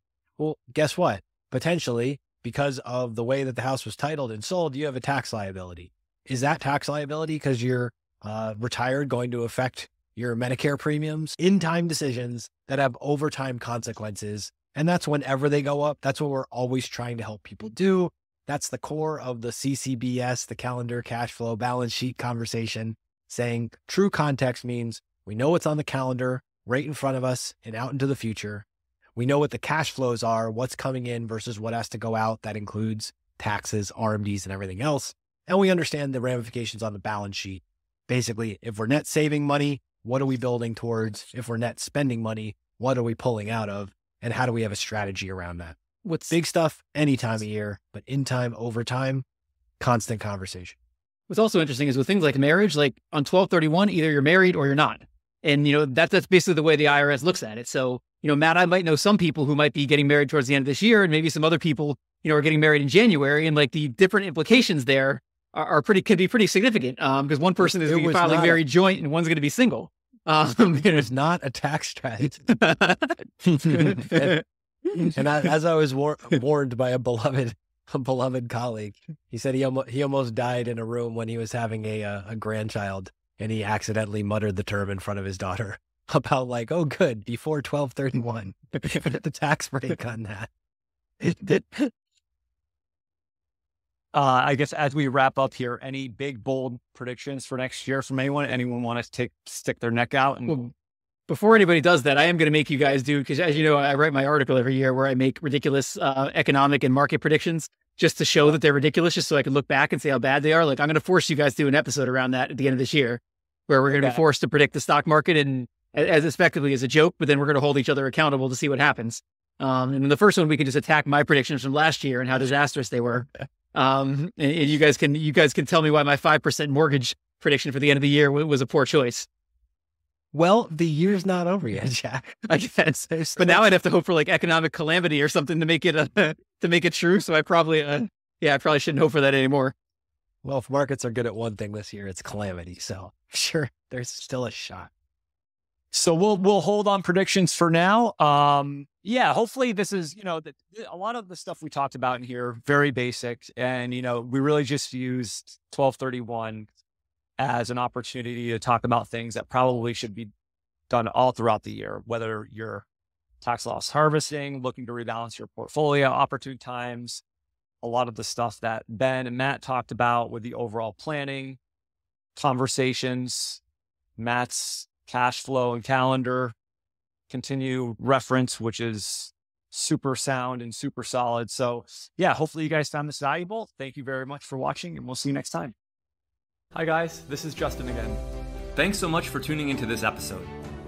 Well, guess what? Potentially, because of the way that the house was titled and sold, you have a tax liability is that tax liability because you're uh, retired going to affect your Medicare premiums? In time decisions that have overtime consequences. And that's whenever they go up. That's what we're always trying to help people do. That's the core of the CCBS, the calendar, cash flow, balance sheet conversation. Saying true context means we know what's on the calendar right in front of us and out into the future. We know what the cash flows are, what's coming in versus what has to go out. That includes taxes, RMDs, and everything else. And we understand the ramifications on the balance sheet. Basically, if we're net saving money, what are we building towards? If we're net spending money, what are we pulling out of? And how do we have a strategy around that? What's big stuff any time of year, but in time, over time, constant conversation. What's also interesting is with things like marriage, like on 1231, either you're married or you're not. And, you know, that, that's basically the way the IRS looks at it. So, you know, Matt, I might know some people who might be getting married towards the end of this year, and maybe some other people, you know, are getting married in January. And like the different implications there are, are pretty could be pretty significant um, because one person is going to be filing very a, joint and one's going to be single. Um, it's not a tax strategy. and, and I, as I was war- warned by a beloved a beloved colleague, he said he almost he almost died in a room when he was having a uh, a grandchild, and he accidentally muttered the term in front of his daughter about like, oh, good, before twelve thirty one, the tax break on that. Uh, I guess as we wrap up here, any big bold predictions for next year from anyone? Anyone want to take stick their neck out? And well, before anybody does that, I am going to make you guys do because, as you know, I write my article every year where I make ridiculous uh, economic and market predictions just to show that they're ridiculous, just so I can look back and say how bad they are. Like I'm going to force you guys to do an episode around that at the end of this year, where we're going to okay. be forced to predict the stock market and as effectively as a joke, but then we're going to hold each other accountable to see what happens. Um, and in the first one, we can just attack my predictions from last year and how disastrous they were. Um, and, and you guys can you guys can tell me why my five percent mortgage prediction for the end of the year was a poor choice. Well, the year's not over yet, Jack. I guess, but now I'd have to hope for like economic calamity or something to make it uh, to make it true. So I probably, uh, yeah, I probably shouldn't hope for that anymore. Well, if markets are good at one thing this year, it's calamity. So sure, there's still a shot. So we'll we'll hold on predictions for now. Um, yeah, hopefully this is you know the, a lot of the stuff we talked about in here very basic, and you know we really just used twelve thirty one as an opportunity to talk about things that probably should be done all throughout the year, whether you're tax loss harvesting, looking to rebalance your portfolio, opportune times, a lot of the stuff that Ben and Matt talked about with the overall planning conversations, Matt's cash flow and calendar continue reference, which is super sound and super solid. So, yeah, hopefully you guys found this valuable. Thank you very much for watching, and we'll see you next time. Hi, guys. This is Justin again. Thanks so much for tuning into this episode.